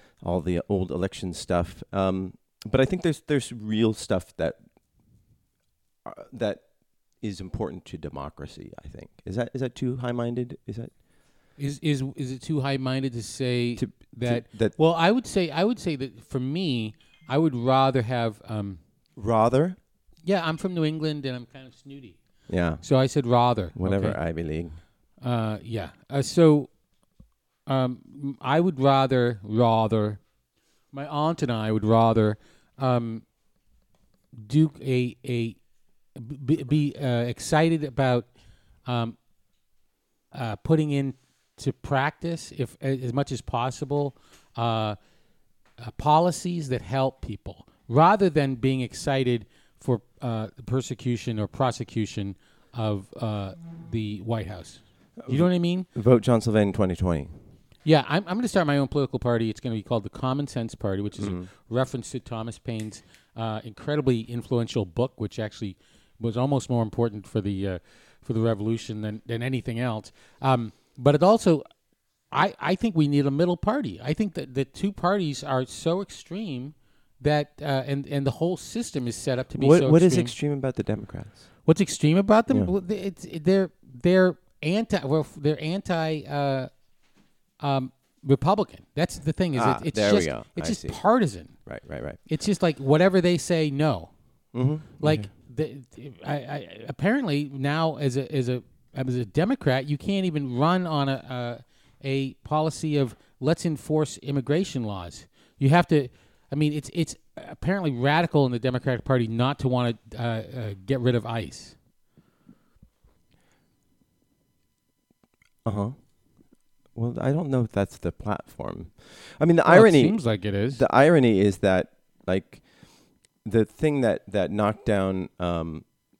all the old election stuff. Um, but I think there's there's real stuff that uh, that is important to democracy. I think is that is that too high minded? Is that Is, is, is it too high minded to say To- to- that? that Well, I would say I would say that for me, I would rather have. Um, rather? yeah, I'm from New England and I'm kind of snooty, Yeah, so I said rather. whatever okay? Ivy League. Uh, yeah. Uh, so, um, I would rather, rather, my aunt and I would rather, um, do a a be, be uh, excited about, um, uh, putting in to practice if a- as much as possible, uh, uh, policies that help people rather than being excited for uh, persecution or prosecution of uh, the White House. You know what I mean? Vote John Sylvain 2020. Yeah, I'm, I'm going to start my own political party. It's going to be called the Common Sense Party, which is Mm-hmm. a reference to Thomas Paine's uh, incredibly influential book, which actually was almost more important for the uh, for the revolution than, than anything else. Um, but it also, I, I think we need a middle party. I think that the two parties are so extreme that uh, and and the whole system is set up to be What so what is extreme. extreme about the Democrats? What's extreme about them? Yeah. Well, they- It's they're they're anti. Well, they're anti. Uh, um, Republican. That's the thing. Is Ah, it, it's there we just go. it's I just see. partisan. Right, right, right. It's just like whatever they say, no. Mhm. Like the, I, I apparently now as a as a as a Democrat, you can't even run on a a, a policy of let's enforce immigration laws. You have to. I mean, it's it's apparently radical in the Democratic Party not to want to uh, uh, get rid of ICE. Uh huh. Well, I don't know if that's the platform. I mean, the Well, it irony seems like it is. the irony is that like the thing that that knocked down um,